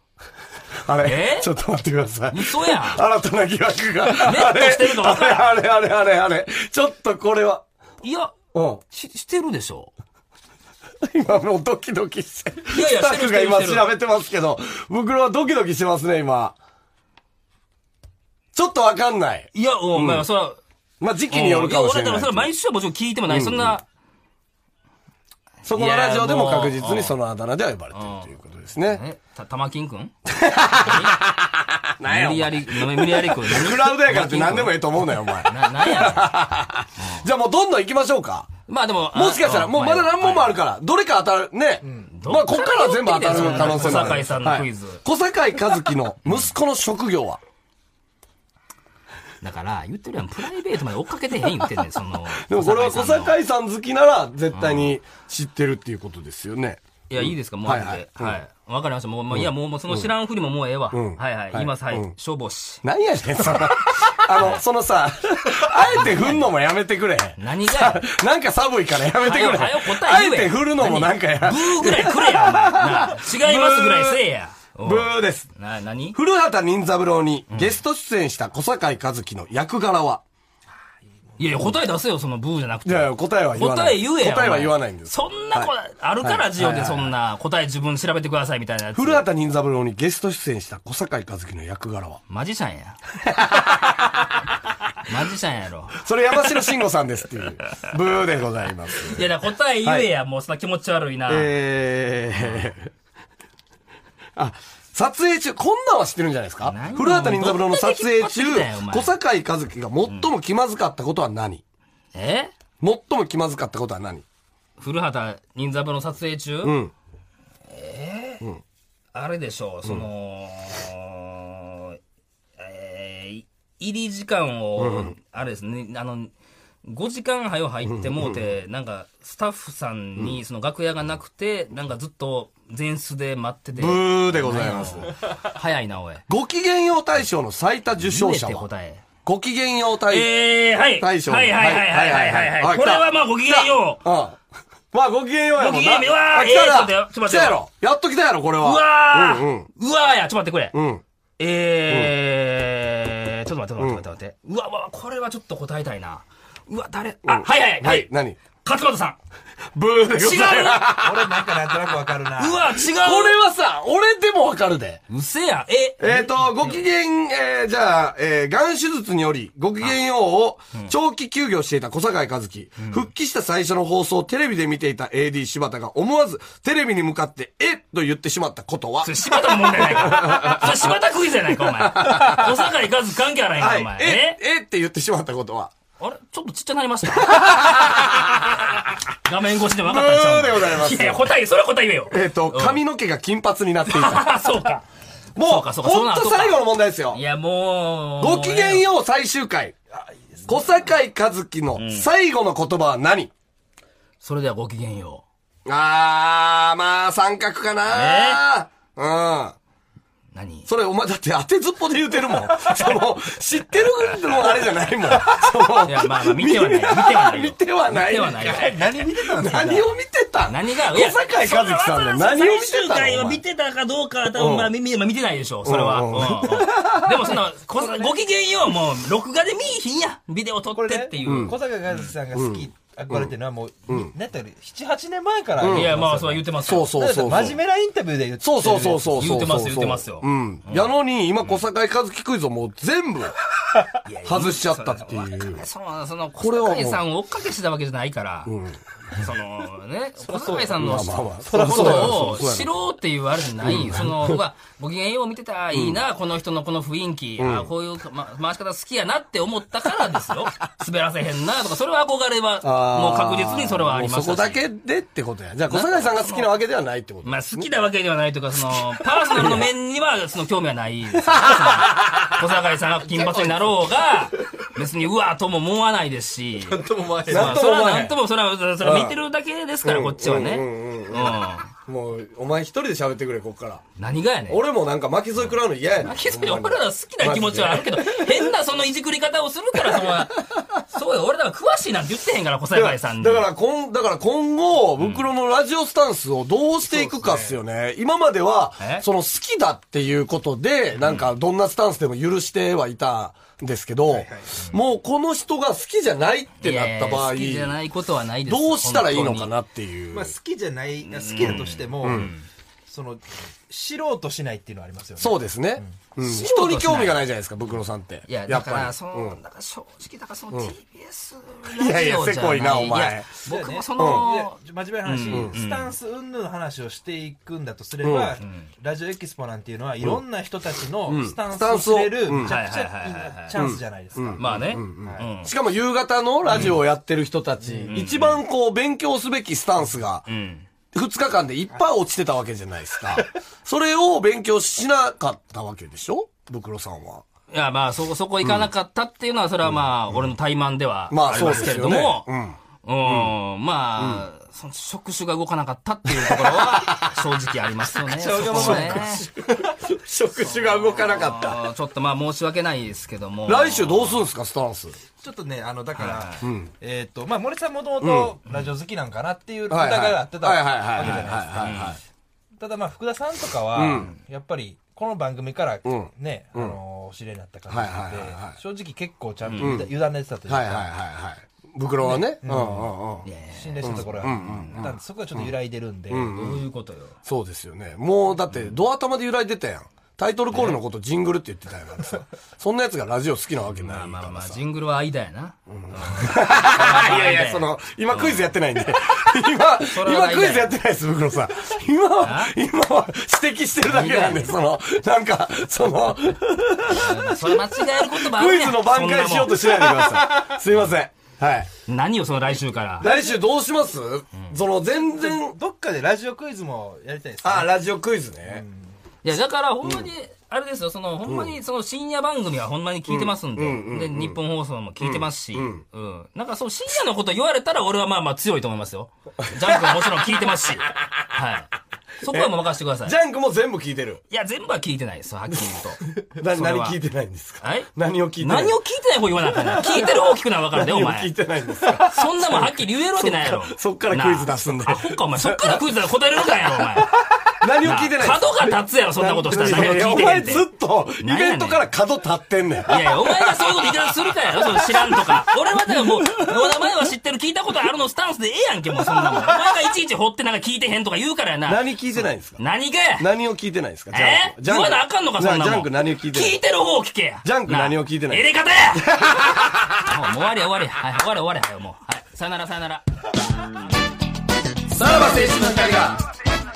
あれえちょっと待ってください。嘘やん新たな疑惑が。ネットしてるの分からんあれあれあれあれあれ。ちょっとこれは。いや、うん。し、してるでしょ。今もうドキドキして。いやいやスタッフしがてる今してるしてる調べてますけど、僕らはドキドキしてますね、今。ちょっとわかんない。いや、お前はそら、まあ、時期によるかもしれや俺だならいそ。れ毎週はもちろん聞いてもない。そんな、そこのラジオでもいやもう確実にそのあだ名では呼ばれてるということですね。え、た、玉金くん無無理やり、無理やりくん。クラウドやからって何でもえいえと思うなよ、お前。な、なんやじゃあもうどんどん行きましょうか。ろまあでも、あもしかしたら、あもうまだ何問もあはるいから、どれか当たる、ね。まあ、こっからは全部当たる可能性もある。小堺さんのクイズはい小堺一樹の息子の職 業はだから、言ってるやん、プライベートまで追っかけてへん言ってんねん、その。でもこれは小さんの堺さん好きなら、絶対に知ってるっていうことですよね。いや、いいですか、もう後で。ははいいはいはい。わかりました。もう、もういや、もう、もうその知らんふりももうええわ。んはいはい。はい言います、はうんい。消防士。何やねん、その。 あの、そのさ、あえて振んのもやめてくれ。何がなんか寒いからやめてくれ。はよはよ答あええ言えて振るのもなんかやブ。ーぐらいくれや、お前。なあ違いますぐらいせえや。おうブーです。な、何古畑任三郎にゲスト出演した小堺一樹の役柄は、いやいや、答え出せよ、そのブーじゃなくて。いやいや答えは言わな答いえ言えや。答おえは前言わないんですそんなこはあるかはら、いジオはでいそんな答え自分調べてくださいみたいなやつ。古畑任三郎にゲスト出演した小堺一樹の役柄はマジシャンや。 マジシャンやろ。それ山城慎吾さんですって いう、ブーでございます。いや、だから答え言えや、もうそんな気持ち悪いな。えー、あ、撮影中、こんなんは知ってるんじゃないですか何古畑任三郎の撮影中どんだけ引っ張ってきたんやお、前小堺一樹が最も気まずかったことは何、え最も気まずかったことは何古畑任三郎の撮影中、んあれでしょう、その、えー入り時間を、あれですね、あの、5時間はよ入ってもうて、なんか、スタッフさんに、その楽屋がなくて、なんかずっと前室で待ってて。ブーでございますなんや早いな、おい。ご機嫌よう大賞の最多受賞言え者ては答え。ご機嫌よう大賞。えー、はい。は大い将はいはいはいはいはいはい。これはまあごきげんよう。う。あまあ、ご機嫌ようやもごんな。機嫌ようわーあ来たえーちょっなとよちょっと来待ってたやろ。やっと来たやろ、これは。うわー、ううんうんわーや、ちょっと待ってくれ。うん。えー、ちょっと待って、待って、待って、待って。うわ、うわ、これはちょっと答えたいな。うわ、誰あ、はいはいはい。何勝俣さブーでごん。違うざいます。俺なんかなんとなくわかるな。 うわ、違こうれはさ、俺でもわかるで。うせや。え、えっ、と、ご機嫌、えー、じゃあ、えー、癌手術により、ご機嫌ようを長期休業していた小坂井和樹、復帰した最初の放送をテレビで見ていた AD 柴田が思わずテレビに向かって、えっと言ってしまったことはそれ、柴田の問題やないか。それ柴田クイズやないか、お前。小坂行かず関係あらへんか、はおい前。、えええって言ってしまったことはあれちょっとちっちゃなりました 画面越しで分かったんちゃうブーでございますいやや、答え、それは答え言えよ。えっと、髪の毛が金髪になっていた。あ、そうか。そ もうう、かそうかほんそとうな最後の問題ですよい。や、もう。ごきげんよう最終回。小坂井和樹の最後の言葉は何、それではごきげんよあー、まあ、三角かな、うん。う。何それ、お前、だって当てずっぽで言うてるもん。 その、知ってるのあれじゃないもん。そのいや、まあまあ、見てはない。見てはないよ。 見見てはなてはないいよ。何見てたんですか何を見てた何が、小坂井和樹さんの何を見て最終た回のおは前見てたかどうかは多分まあ見見見てないでしょう、それは。ううんうんうんんでもそんな、こご機嫌ようもう、録画で見いひんや。ビデオ撮こっれてねっていうんう。小坂和樹さんが好き、憧れてるのはもう、何だったら78年前からあるよいや、まあ、そうは言ってますそようそうだそうってそう。真面目なインタビューで言ってるそやうつそうそうそうそう。言ってます言ってますようん。やのに、今、小坂井和樹クイズをもう全部、外しちゃったっていう。その、その、こ小れはもう坂井さんを追っかけしてたわけじゃないから、その ね、小坂井さんのまあまあそのこそりゃそうだとよを知ろうっていうあれじゃない、そ の、うわ、ご機嫌よう見てた、いいな、この人のこの雰囲気、あーこういうか、ま、回し方好きやなって思ったからです よ。滑らせへんなとか、それは憧れは、もうあー確実にそれはありましたしもうそこだけでってことや。じゃあ、小坂井さんが好きなわけではないってこと。まあ好きなわけではないというか、そ の、パーソナルの面には、その興味はないですね。その小坂井さんが金髪になろうが、別にうわーとも思わないですし。なんとも思わない。なんとそもれ思はわないなんとも、それは、それは見てるだけですから、こっちはね。ううんうんうんん。もう、お前一人で喋ってくれ、こっから。何がやねん。俺もなんか巻き添え食らうの嫌やねん。負けずに俺らの好きな気持ちはあるけど、変なそのいじくり方をするから、その、そうよ、俺らは詳しいなんて言ってへんから、小坂井さんに。だから、こん、だから今後、袋のラジオスタンスをどうしていくかっすよね。今まではえ、その好きだっていうことで、なんかどんなスタンスでも許してはいたんですけど、もうこの人が好きじゃないってなった場合いやいや好、きじゃないことはないです。どうしたらいいのか本なっていう。まあ、好きじゃない好きだとしても、その知ろうとしないっていうのはありますよねそうですね。うん素人人にしない興味がないじゃないですか、袋さんって。いや、やだっかぱら、りその、だから正直、だからその TBS いやラいジやオじせゃこないいなお前いや僕もそでの、真面目な話、スタンス云々の話をしていくんだとすれば、ラジオエキスポなんていうのはいろんな人たちのスタンスを知れるうんめちゃくちはいはいはいゃはいいいチャンスじゃないですか、まあね、はいうんしかも夕方のラジオをやってる人たち、一番こう勉強すべきスタンスが、うん。 2日間でいっぱい落ちてたわけじゃないですか。それを勉強しなかったわけでしょ袋さんは。いや、まあ、そこ、そこ行かなかったっていうのは、それはまあ、俺の怠慢ではまあありますけれどそうですもよ、ねうんうんまあ、その触手が動かなかったっていうところは、正直ありますよ ね。そこはね職種が動かなかった。うんちょっとまあ、申し訳ないですけども。来週どうするんですか、スタンス。ちょっとねあのだから、えっ、とまあ森さんもともとラジオ好きなんかなっていう疑いがあってたわはいけじはいはいゃないですか、はいはい。ただまあ福田さんとかは、やっぱりこの番組からね、あのーお知りになった方なので、はいはいはいはい正直結構ちゃんと委ね委ねてたというか、はいはいはいはい。袋はね。うんうんうん。信頼してたところが、だからそこはちょっと揺らいでるんで、どういうことよ。そうですよね。もうだって、ドア頭で揺らいでたやん。タイトルコールのことジングルって言ってたやんからさ。そんなやつがラジオ好きなわけないまあまあかまらあ、さ。ジングルは間やな。 いやいや、その、今クイズやってないんで。今、れ今はないねクイズやってないです、袋さん。今は、今は指摘してるだけなんで、その、なんか、その、それ間違えることばあクるイやんズの挽回しようとしないでください。すいません。はい。そんなもん何よ、その来週から。来週どうしますその、全然、どっかでラジオクイズもやりたいですねあ、ラジオクイズね。いや、だから、ほんまに、あれですよ、その、ほんまに、その深夜番組はほんまに聞いてますんで、で、日本放送も聞いてますし、うん。なんか、そう、深夜のこと言われたら、俺はまあまあ強いと思いますよ。ジャンクももちろん聞いて ますし、はい。そこはもう任せてくださいジ。ャンクも全部聞いてる。いや、全部は聞いてないですよ、はっきり言うと。な、それ何は聞いてないんですかはい 何を聞いてない何を聞いてない方言わなあかんな。聞いてる方聞くのは分かるで、お何を前聞い。てないんですかそんなもんはっきり言えるわけないやろ。 そっからそっからクイズ出すんでなあアホか、お前。そっからクイズ出す答えれるかやろ、お前。 何を聞いてないんですか角が立つやろ、そんなことしたら。何をいやいや聞いおてへん前って。ずっと、イベントから角立ってんねん。いやいや、お前がそういうこといたらするからやろ、その知らんとか。俺はだからもう、お名前は知ってる、聞いたことあるのスタンスでええやんけ、もうそんなもん。お前がいちいち掘ってなんか聞いてへんとか言うからやな。何聞いてないんですか何がや何を聞いてないですかジャンえク。ジャ言ンクわなあかんのか、そんなもん。ジャンク何を聞いてない聞いてる方を聞けや。ジャンクな何を聞いてない入れ方や もうもう終わりや終わりや。はい、終わりや終わりやはい、もう。はい、さよならさよなら。さらば青春の光が、